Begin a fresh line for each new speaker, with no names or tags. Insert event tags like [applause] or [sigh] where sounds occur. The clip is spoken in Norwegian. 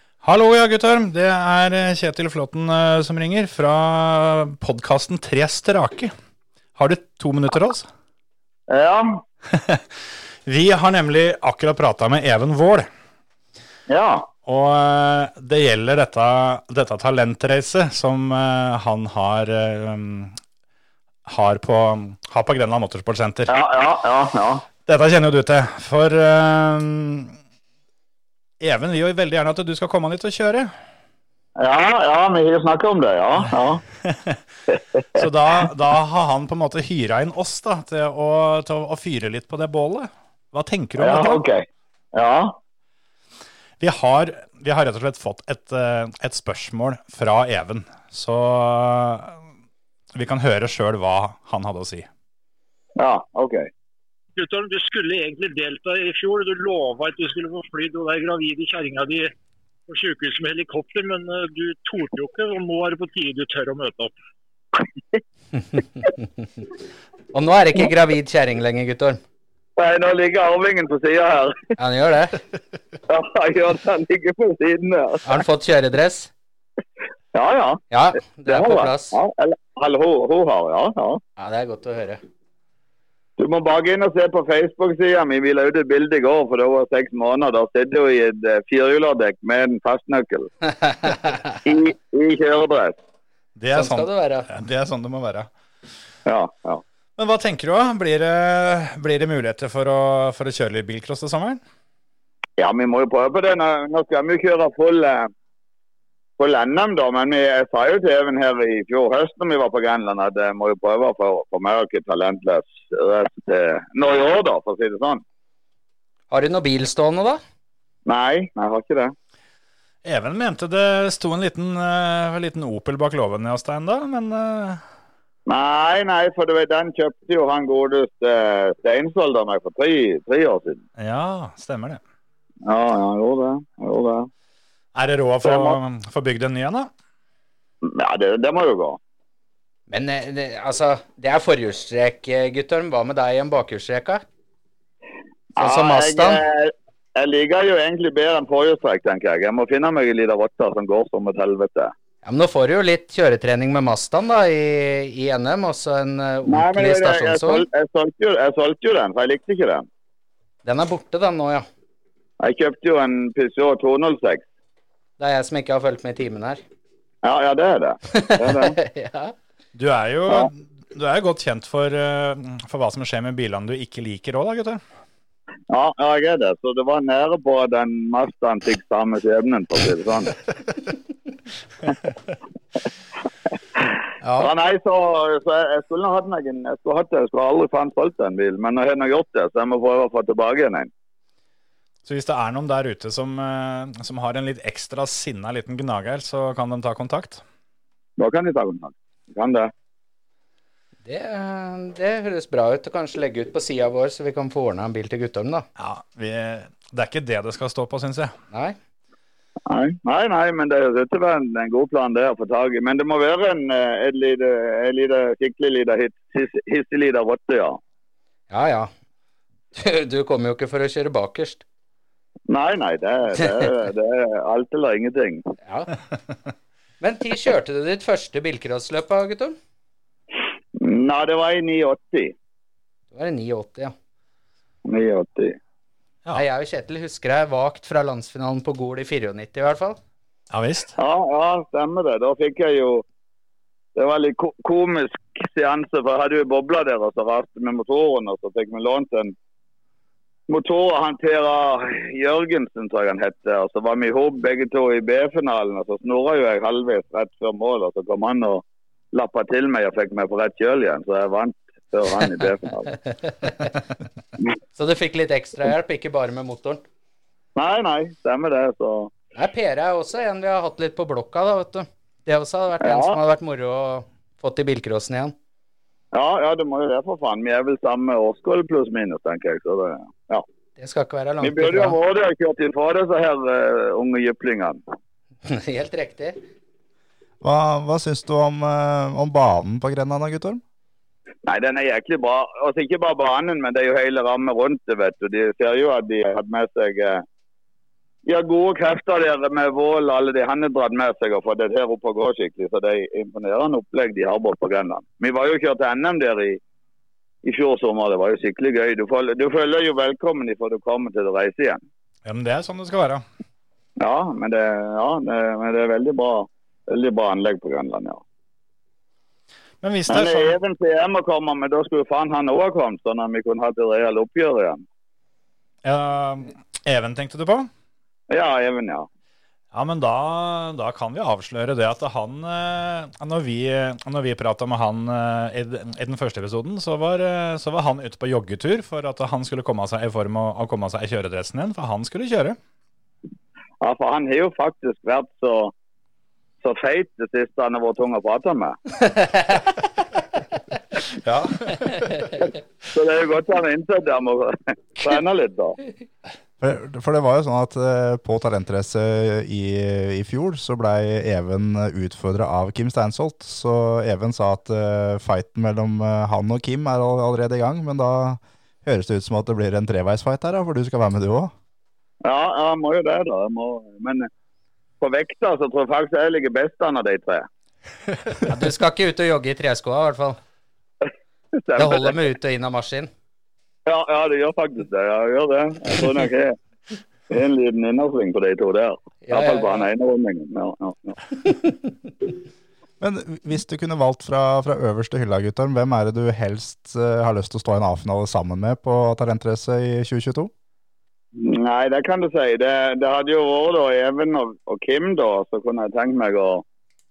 Hallo, ja, Guttorm. Det er eh, Kjetil Flåtten eh, som ringer fra podkasten Tre strake. Har du to minutter til oss?
Ja.
Vi har nemlig akkurat prata med Even Vål,
Ja.
og eh, det gjelder dette, dette talentreiset som eh, han har, eh, um, har, på, har på Grenland Motorsportsenter.
Ja, ja, ja. ja.
Dette kjenner jo du til, for eh, Even vil jo veldig gjerne at du skal komme dit og kjøre.
Ja, ja, vi har snakket om det, ja. ja.
Så da, da har han på en måte hyra inn oss da, til å, til å fyre litt på det bålet. Hva tenker du om
Ja,
dette?
ok. Ja,
Vi har, vi har rett og slett fått et, eh, et spørsmål fra Even, så eh, vi kan høre sjøl hva han hadde å si.
ja, ok.
Guttorm, du skulle egentlig delta i fjor. Du lova at du skulle få flydd og være gravid i kjerringa di på sjukehuset med helikopter, men eh, du torde jo ikke. Og nå er det på tide du tør å møte opp.
Og nå er det ikke gravid kjerring lenger, Guttorm.
Nei, nå ligger arvingen på sida her. [laughs]
Ja, Han gjør det.
Ja, ja, den ligger på siden her.
Har han fått kjøredress?
Ja, ja.
Ja, det er
har
på
jeg.
plass.
Ja, eller, eller hun, hun har, ja, ja.
Ja, det er godt å høre.
Du må bare gå inn og se på Facebook-sida mi. Vi la ut et bilde i går, for det var seks måneder. Da sitter hun i et eh, firehjulerdekk med en
[laughs]
fastnøkkel. I, i kjøredress.
Det er
Sånn
sånn
skal det være.
det, er sånn det må være.
Ja, ja.
Men hva tenker du, da? Blir det, blir det muligheter for å, for å kjøre litt bilcross til sommeren?
Ja, vi må jo prøve på det. Nå, nå skal vi jo kjøre full, eh, full NM, da. Men vi, jeg sa jo til Even her i fjor høst når vi var på Grenland at jeg må jo prøve for, for America Talentless rest til nå i år, da, for å si det sånn.
Har du noe bil stående, da?
Nei, nei, jeg har ikke det.
Even mente det sto en liten, eh, en liten Opel bak låven hos deg ennå, men eh,
Nei, nei, for du vet, den kjøpte jo han godeste eh, Steinsvold av meg for tre, tre år siden.
ja, stemmer det.
Ja, ja, han gjorde det. Han gjorde det.
Er det råd å få- få bygd en ny en, da?
Ja, det, det må jo gå.
Men eh, det, altså, det er forhjulstrekk, eh, Guttorm. Hva med deg i en bakhjulstrekk, da? Sånn som
Ja,
Mazdaen.
Jeg, eh, jeg liker jo egentlig bedre enn forrige streik, tenker jeg. Jeg må finne meg en liten rotte som går som et helvete.
Ja, men nå får du jo litt kjøretrening med Mazdaen, da, i, i NM. Også en eh,
Nei, men
ordentlig
jeg, jeg, jeg,
stasjonsvogn.
solgte, jeg, solgte jo, jeg solgte jo den, for jeg likte ikke den.
Den er borte, den nå, ja.
Jeg kjøpte jo en Peugeot 206.
Det er jeg som ikke har fulgt med i timen her.
Ja, ja, det er det. det, er det.
[laughs] ja.
Du er jo
Ja.
du er jo godt kjent for, eh, for hva som skjer med bilene du ikke liker òg, da, gutter.
Ja, ja, jeg er det. Så det var nære på at den Mazdaen fikk samme skjebnen, for å si det sånn.
Ja.
[laughs] Ja, nei, så, så jeg, jeg skulle ha hatt meg en Jeg skulle hatt det, jeg skulle aldri faen solgt den bilen. Men nå har jeg nå gjort det, så jeg må prøve å få tilbake igjen en.
Så hvis det er noen der ute som, eh, som har en litt ekstra sinna liten gnager, så kan de ta kontakt.
Da kan de ta kontakt. De kan det.
Det, det høres bra ut. Og kanskje legge ut på sida vår, så vi kan få ordna en bil til Guttorm, da.
Ja, vi, Det er ikke det det skal stå på, syns jeg.
Nei?
Nei, nei, nei men det høres ut til å være en, en god plan det å få tak i. Men det må være en, eh, et lite, et lite skikkelig lite hit- hiss- hissig lite rotte, ja.
Ja ja. [laughs] Du, du kommer jo ikke for å kjøre bakerst.
Nei, nei, det, det, det er alt eller ingenting.
Ja.
[laughs]
Men når kjørte du ditt første bilcrossløp, da, Guttorm?
Nei, det var i 89.
Det var i 89, ja.
89.
Ja.
Nei, jeg og Kjetil husker deg vagt fra landsfinalen på Gol i 94 i hvert fall.
Ja visst.
Ja, ja, stemmer det. Da fikk jeg jo Det var litt ko komisk seanse, for jeg hadde jo bobla der, og så raste med motoren, og så fikk vi lånt en motor av han Per Jørgensen, tror jeg han het. Og så var vi i hop begge to i B-finalen, og så snurra jo jeg halvveis rett før mål, og så kom han og lappa til meg og fikk meg på rett kjøl igjen, så jeg vant før han i
[laughs]
B-finalen.
Så du fikk litt ekstrahjelp, ikke bare med motoren.
Nei, nei, stemmer det. Så
Nei, Per er E også en vi har hatt litt på blokka, da, vet du. Det også hadde vært en
Ja.
som hadde vært moro å få til bilcrossen igjen.
ja, ja, det må jo være, for faen. Vi er vel samme årskull pluss minus, tenker jeg. så det...
Det skal ikke være
Vi
langt
burde jo ha
ifra.
vært der og kjørt ifra disse her eh, unge jyplingene.
[laughs] Helt riktig.
Hva, hva syns du om, eh, om banen på Grenland da, Guttorm?
Nei, den er jæklig bra. Altså ikke bare banen, men det er jo hele rammen rundt det, vet du. De ser jo at de har hatt med seg eh, ja, gode krefter der med Vål og alle de han har dratt med seg og fått det her opp og gå skikkelig. Så det er imponerende opplegg de har borte på Grenland. Vi var jo kjørt til NM der i, i fjor sommer. Det var jo skikkelig gøy. Du, føl- du føler jo velkommen ifra du kommer til å reise igjen.
Ja, men Det er sånn det skal være.
Ja, men det, ja, det, men det er veldig bra, veldig bra anlegg på Grenland, ja.
Men hvis det
Men eh,
er
det er
sånn
egentlig jeg må komme, men da skulle faen han òg ha kommet, sånn at vi kunne hatt et reelt oppgjør igjen.
ja, Even tenkte du på?
Ja, Even, ja.
Ja, men da, da kan vi avsløre det at han eh, Når vi, når vi prata med han eh, i den- i den første episoden, så var, eh, så var han ute på joggetur for at han skulle komme seg i form og, og komme seg i kjøredressen igjen, for han skulle kjøre.
ja. For han har jo faktisk vært så, så feit det siste han har vært tung å
[laughs]
prate med.
Ja.
Så det er jo godt han har innsett det, han må
[laughs]
trene litt, da.
For, for det var jo sånn at eh, på talentrace i, i fjor så blei Even utfordra av Kim Steinsholt. Så Even sa at eh, fighten mellom eh, han og Kim er all, allerede i gang. Men da høres det ut som at det blir en treveisfight her, da, for du skal være med du òg.
Ja, ja, han må jo det, da. Jeg må, men på vekta så tror jeg faktisk jeg ligger best an av de tre.
Ja, du skal ikke ut og jogge i treskoa, i hvert fall. Det
Stemmer
holder med ut og inn av maskin.
Ja, ja, det gjør faktisk det. Ja, det gjør det. Jeg tror nok jeg har en liten innersving på de to der. I
Ja,
hvert
ja,
fall på
ja.
han ene rundingen. Ja, ja, ja.
Men hvis du kunne valgt fra, fra øverste hylla, Guttorm, hvem er det du helst eh, har lyst til å stå i en A-finale sammen med på talentrace i 2022?
Nei, det kan du si. Det, det hadde jo vært da Even og, og Kim, da. Så kunne jeg tenkt meg å